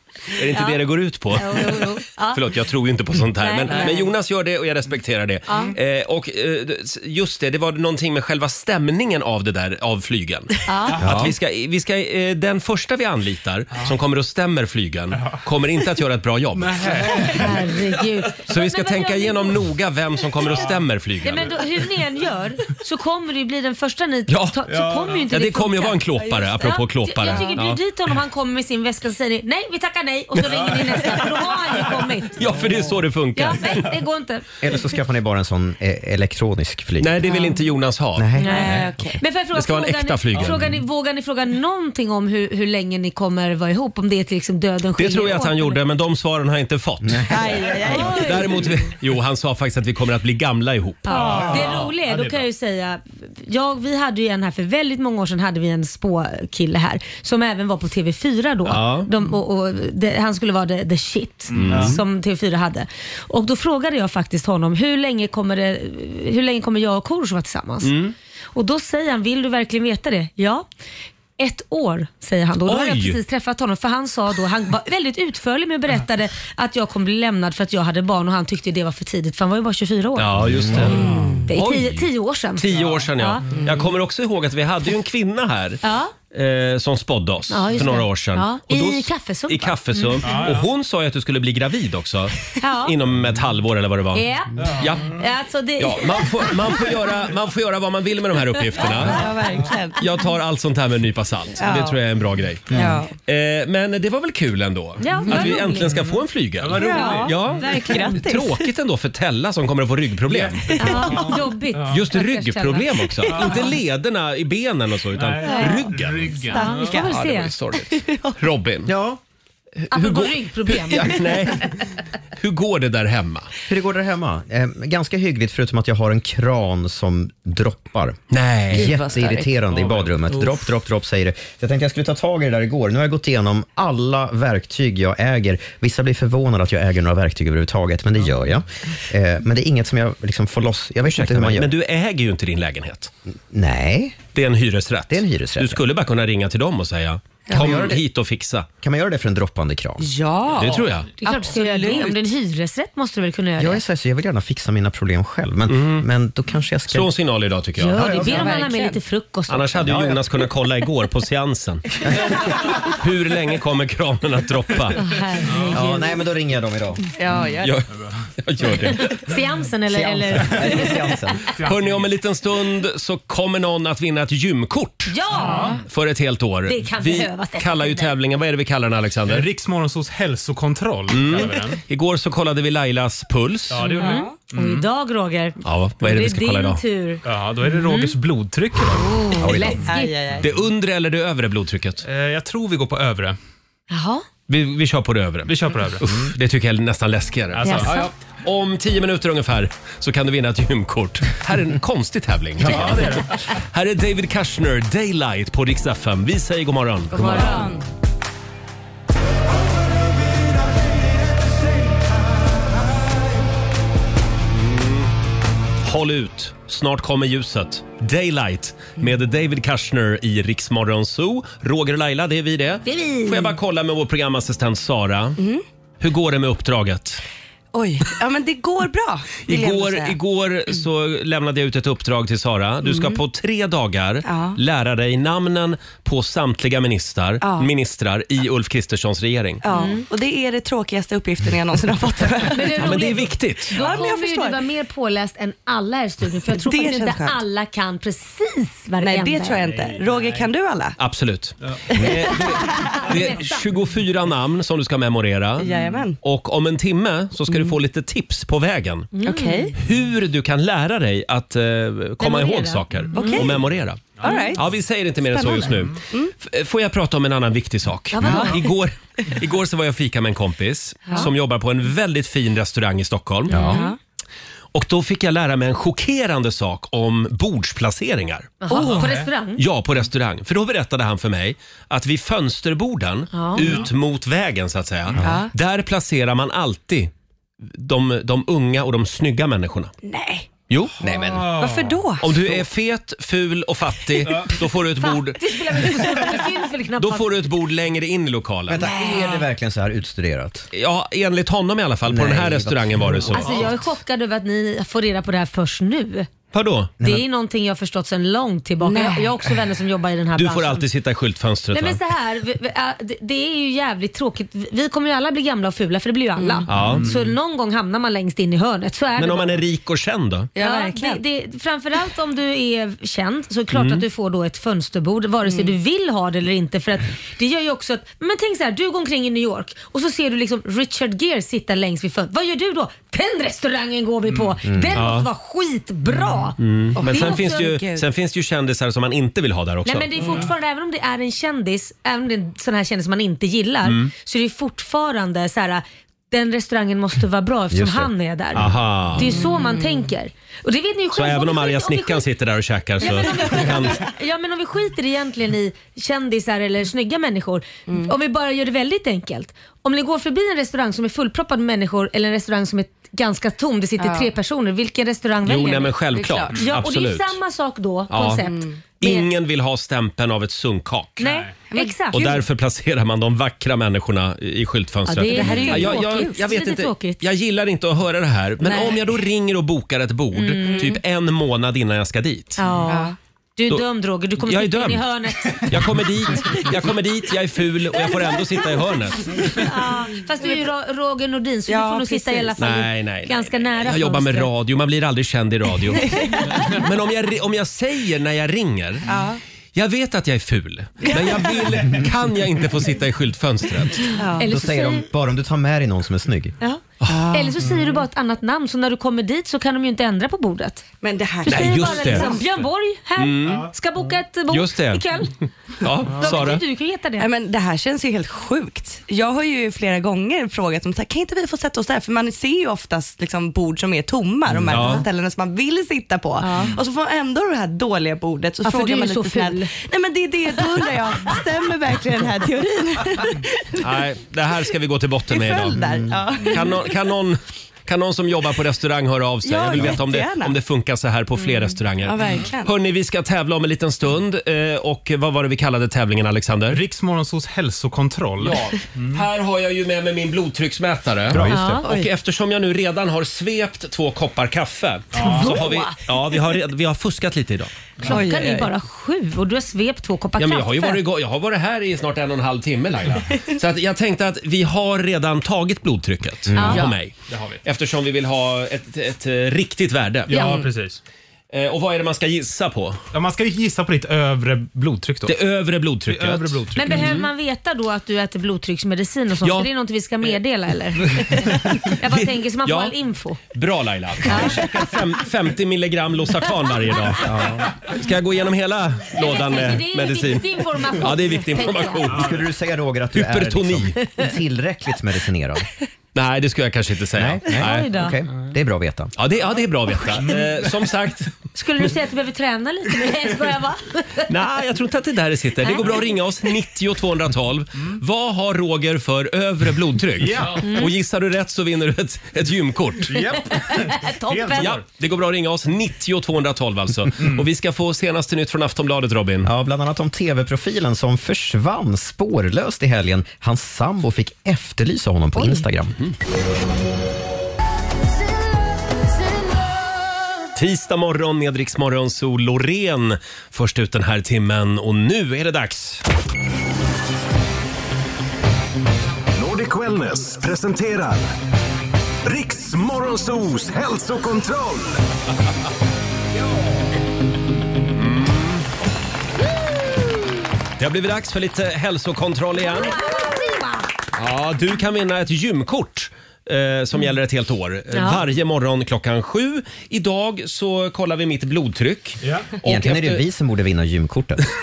är det inte Ja. det det går ut på? Jo, jo, jo. Ja. Förlåt, jag tror ju inte på sånt här. Nej, Men, nej. men Jonas gör det och jag respekterar det. Ja. Eh, och eh, just det, det var någonting med själva stämningen av det där, av flygen. Ja. Att vi ska, vi ska, eh, den första vi anlitar som kommer och stämmer flygen kommer inte att göra ett bra jobb. Herregud. Så vi ska Men vad tänka gör ni igenom noga vem som kommer och stämmer Nej, flygen. men då, hur ni än gör så kommer det ju bli den första ni Ja. ta, så Ja. kommer ju inte Ja, det funka. kommer ju vara en klåpare, Ja, just det. apropå Ja, klåpare. Jag, jag tycker, bjud Ja. dit honom, han kommer med sin väska och säger ni, nej vi tackar nej och så ringer ni nästa för då har han ju kommit. Ja, för det är så det funkar. Ja, nej det går inte. Eller så skaffar ni bara en sån eh, elektronisk flyg. Nej, det vill inte Jonas ha. Nej, okej. Men får jag fråga, Det ska vara en frågar äkta ni, flygel. Frågar ni, vågar ni fråga någonting om hur, hur länge ni kommer vara ihop? Om det är till liksom döden Det skiljer tror jag att åt han eller- gjorde, men de svaren har jag inte fått. Däremot, vi, jo, han sa faktiskt att vi kommer att bli gamla ihop. Ja. Det roliga är, då kan jag ju säga, ja, vi hade ju en här för väldigt många år sedan hade vi en spåkille här som även var på TV4 då. Ja. De, och, och, det, han skulle vara the, the shit Mm. som TV4 hade. Och då frågade jag faktiskt honom, hur länge kommer, det, hur länge kommer jag och Korosh vara tillsammans? Mm. Och då säger han, vill du verkligen veta det? Ja. Ett år säger han då. Då har jag Oj. precis träffat honom för han sa då, han var väldigt utförlig med att berättade att jag kommer bli lämnad för att jag hade barn och han tyckte det var för tidigt för han var ju bara 24 år. Ja, just det. Mm. Det är Oj. tio, tio år sedan. Tio år sedan ja. Ja. Mm. Jag kommer också ihåg att vi hade ju en kvinna här Ja. eh, som spådde oss Ja, just för några det. år sedan. Ja. Och då- I kaffesump. I va? kaffesump. Mm. Och hon sa ju att du skulle bli gravid också. Ja. Inom ett halvår eller vad det var. Ja. Ja. Alltså det... Ja, man, får, man, får göra, man får göra vad man vill med de här uppgifterna. Ja, verkligen. Jag tar allt sånt här med en nypa salt. Ja. Det tror jag är en bra grej. Mm. Ja. Eh, men det var väl kul ändå? Ja, vad att vi roligt. äntligen ska få en flygel. Ja, vad roligt. Ja, verkligen. Grattis. Tråkigt ändå för Tella som kommer att få ryggproblem. Ja, jobbigt. Just Stackars ryggproblem Tella. också. Inte lederna i benen och så, utan Nej. ryggen. Stackarn. Vi får väl Ja, det se. var ju sorgligt. Robin. Ja. Apropå ryggproblem. Hur, ja, nej. hur går det där hemma? Hur det går där hemma? Eh, ganska hyggligt förutom att jag har en kran som droppar. Nej. Gud, vad starkt. Jätteirriterande i badrummet. Uff. Dropp, dropp, dropp säger det. Jag tänkte jag skulle ta tag i det där igår. Nu har jag gått igenom alla verktyg jag äger. Vissa blir förvånade att jag äger några verktyg överhuvudtaget, men det gör jag. Eh, men det är inget som jag liksom får loss. Jag vet inte hur Ursäkta man mig, gör. men du äger ju inte din lägenhet. Nej. Det är en hyresrätt. Det är en hyresrätt. Du skulle bara kunna ringa till dem och säga Kan man göra Kom det? hit och fixa. Kan man göra det för en droppande kran? Ja. Det tror jag. Det är klart du ska göra det. Om det är en hyresrätt måste du väl kunna göra Jag är det? så, här, så jag vill gärna fixa mina problem själv, men, men då kanske jag ska... Mm. Slå en signal idag tycker jag. Ja, det ber om alla med lite frukost. Annars hade ju Jonas kunnat kolla igår på seansen. Hur länge kommer kranen att droppa? Åh, herregud. Ja, nej, men då ringer jag dem idag. Ja, gör gör det. det. Jag, jag gör det. Seansen eller... eller... Hörni, om en liten stund så kommer någon att vinna ett gymkort Ja! för ett helt år. Det kan vi behövas dessa kallar ju tider. tävlingen, vad är det vi kallar den Alexander? Mm. Riksmorgonsols Eh, hälsokontroll kallar vi den. Igår så kollade vi Lailas puls. Ja, det gjorde vi. Mm. Och idag Roger, Ja, vad är det, det vi är ska kolla din idag? tur. Mm. Ja, då är det Rogers blodtryck Oh, idag. Eh, Oj då. läskigt. Aj, aj, aj. Det undre eller det övre blodtrycket? Jag tror vi går på övre. Jaha. Vi, vi kör på det övre. Vi kör på det övre. Uff, det tycker jag är nästan läskigare. Alltså. Ja, ja. Om tio minuter ungefär så kan du vinna ett gymkort. Här är en konstig tävling. tycker jag. Ja, det är Här är David Kushner, Daylight på Rix FM. Vi säger god morgon. God morgon. Håll ut, snart kommer ljuset. Daylight med David Kushner i Rix Morgon Zoo. Roger och Laila, det är vi Mm. det. Det är vi. Får jag bara kolla med vår programassistent Sara. Hur går det med uppdraget? Oj, ja men det går bra. vill jag ändå Igår, säga. igår så lämnade jag ut ett uppdrag till Sara. Du ska Mm. på tre dagar Ja. lära dig namnen på samtliga ministrar, Ja. ministrar i Ulf Kristerssons regering. Ja, och det är det tråkigaste uppgiften jag någonsin har fått. Mm. Men Ja, men det är viktigt. Då Ja, men jag kommer ju du förstår. vara mer påläst än alla här i studion för jag tror Det faktiskt känns inte skönt. alla kan precis Nej, varenda. det tror jag inte. Roger, kan du alla? Absolut. Eh, Det, det är 24 namn som du ska memorera. Jajamän. Och om en timme så ska du få lite tips på vägen. Mm. Okej. Hur du kan lära dig att eh, komma Memorera. Mm. ihåg saker Okej. och memorera. All right. Mm. Ja, vi säger inte mer än så just nu. F- Får jag prata om en annan viktig sak? Ja, vadå? Mm. Igår, igår så var jag och fika med en kompis Ja. som jobbar på en väldigt fin restaurang i Stockholm. Ja. Och då fick jag lära mig en chockerande sak om bordsplaceringar. Oh. Jaha, på restaurang? Ja, på restaurang. För då berättade han för mig att vid fönsterborden, Ja. ut mot vägen så att säga, Ja. där placerar man alltid de, de unga och de snygga människorna. Nej, Jo. Nej, men. varför då? Om du är fet, ful och fattig, då får du ett bord Det spelar väl inte så stor roll, det finns väl knappt då får du ett bord längre in i lokalen. Vänta, är det verkligen så här utstuderat? Ja, enligt honom i alla fall. På Nej, den här vad restaurangen var det så. Alltså jag är chockad över att ni får reda på det här först nu. Vadå? Det är någonting jag har förstått sedan långt tillbaka. Nej. Jag, jag har också vänner som jobbar i den här Du branschen. får alltid sitta i skyltfönstret Nej men va? så här, vi- vi- äh, det- det är ju jävligt tråkigt. Vi- Vi kommer ju alla bli gamla och fula för det blir ju alla. Mm. Ja. Så någon gång hamnar man längst in i hörnet. Så är Men det om bara. man är rik och känd då? Ja, verkligen. Det, det, framförallt om du är känd så är det Mm. klart att du får då ett fönsterbord vare sig du vill ha det eller inte. För att det gör ju också att, men tänk så här, du går omkring i New York och så ser du liksom Richard Gere sitta längst vid fönstret. Vad gör du då? Den restaurangen går vi Mm. på. Den måste vara skitbra. Och Men det är sen också- finns, det ju, gud. sen finns det ju kändisar som man inte vill ha där också. Mm. Nej men det är fortfarande, även om det är en kändis, även om det är en sån här kändis man inte gillar, Mm. så är det fortfarande så här. Den restaurangen måste vara bra eftersom Just det. han är där. Aha. Det är ju så man tänker. Och det vet ni ju Så själva. även vi om skiter- arga vi snickaren skiter- sitter där och käkar Ja så men, om vi kan... skiter, ja men om vi skiter egentligen i kändisar eller snygga människor. Om vi bara gör det väldigt enkelt. Om ni går förbi en restaurang som är fullproppad med människor eller en restaurang som är ganska tom, det sitter tre personer. Vilken restaurang Jo, väljer nej ni? men självklart. Ja, och det är ju Absolut. samma sak då, Ja. koncept. med- Ingen vill ha stämpeln av ett sunkak. Nej, exakt. Och därför placerar man de vackra människorna i i skyltfönstret. Ja, det är- det här är ju Ja, jag, jag, tråkigt. jag, Lite vet inte, tråkigt. jag gillar inte att höra det här, men Nej. om jag då ringer och bokar ett bord Mm. typ en månad innan jag ska dit. Ja. Du är Då- dömd Roger, du kommer Jag är sitta in i dömd. hörnet. Jag kommer dit, jag kommer dit, jag är ful och jag får ändå sitta i hörnet. Ja. Fast du är ju Ro- Roger Nordin så du Ja, får nog sitta i precis. alla fall Nej, nej, nej. ganska nära Jag jobbar med fönstret. radio, man blir aldrig känd i radio. Men om jag, om jag säger när jag ringer jag vet att jag är ful, men jag vill, kan jag inte få sitta i skyltfönstret? Eller Då så, säger de säger, bara om du tar med dig någon som är snygg. ja. Ah. Eller så säger du bara ett annat namn så när du kommer dit så kan de ju inte ändra på bordet. Men det här Du Nej, säger just bara det. Mm. liksom Björn Borg här, ska boka ett bord Just det. ikväll. Ja, Då Sara? vet ju Du kan ju heta Nej, det. men det här känns ju helt sjukt. Jag har ju flera gånger frågat om så här, kan inte vi få sätta oss där? För man ser ju oftast liksom bord som är tomma, de här Mm. Ja. ställena som man vill sitta på. Och så får man ändå det här dåliga bordet. Så Ja, för frågar du är man ju lite så snällt. ful. Nej men det är det, då undrar jag, stämmer verkligen den här teorin? Nej, det här ska vi gå till botten I med idag. följd där. Ja. Kan, nå- kan, någon, kan någon som jobbar på restaurang höra av sig? Ja, jag vill veta om det, jättegärna. Mm. om det funkar så här på fler restauranger. Ja, verkligen. Hörni, vi ska tävla om en liten stund. Eh, Och vad var det vi kallade tävlingen, Alexander? Riksmorgonsos hälsokontroll. Ja, Mm. här har jag ju med mig min blodtrycksmätare. Ja. Och eftersom jag nu redan har svept två koppar kaffe. Så har vi, ja, vi har, red- vi har fuskat lite idag. Oj, Klockan oj, är oj. bara sju och du har svept två koppar Ja, men jag, kaffe. har ju varit, igång- jag har varit här i snart en och en halv timme Laila. Så att jag tänkte att vi har redan tagit blodtrycket på Mm. Ja. mig. Det har vi. Eftersom vi vill ha ett, ett eh, riktigt värde. Ja, precis. Eh, Och vad är det man ska gissa på? Ja, man ska ju gissa på ditt övre blodtryck då. Det övre Det blodtrycket. övre Mm. blodtryck. Men behöver man veta då att du äter blodtrycksmedicin och sånt? Ja. Är det något vi ska meddela eller? jag bara tänker så man får Ja. all info. Bra Laila. Jag käkar fem, 50 milligram Losartan varje dag. Ska jag gå igenom hela lådan med alltså, det är medicin? viktig information. Ja, det är viktig tänker jag. information. Skulle du säga Roger att du Hypertoni. är liksom tillräckligt medicinerad? Nej, det skulle jag kanske inte säga. Oj då. Okej, det är bra att veta. Mm. Ja, det, ja, det är bra att veta. Eh, som sagt, Skulle du säga att du behöver träna lite? Nej, skojar jag va? nej, jag tror inte att det är där det sitter. Det går bra att ringa oss, 90 212. Vad har Roger för övre blodtryck? Ja. Mm. Och gissar du rätt så vinner du ett, ett gymkort. Japp. Toppen. Helt Ja, det går bra att ringa oss, 90 212 alltså. Mm. Och vi ska få senaste nytt från Aftonbladet, Robin. Ja, bland annat om tv-profilen som försvann Mm. spårlöst i helgen. Hans sambo fick efterlysa honom på Instagram. Tisdag morgon med Rix Morgon, Sol Loreen först ut den här timmen och nu är det dags. Nordic Wellness presenterar Riks Morgonzoos hälsokontroll. Det har blivit dags för lite hälsokontroll igen. Ja, du kan vinna ett gymkort. eh, Som gäller ett helt år. Ja. Varje morgon klockan sju. Idag så kollar vi mitt blodtryck. Ja. Och Egentligen är det efter- vi som borde vinna gymkortet.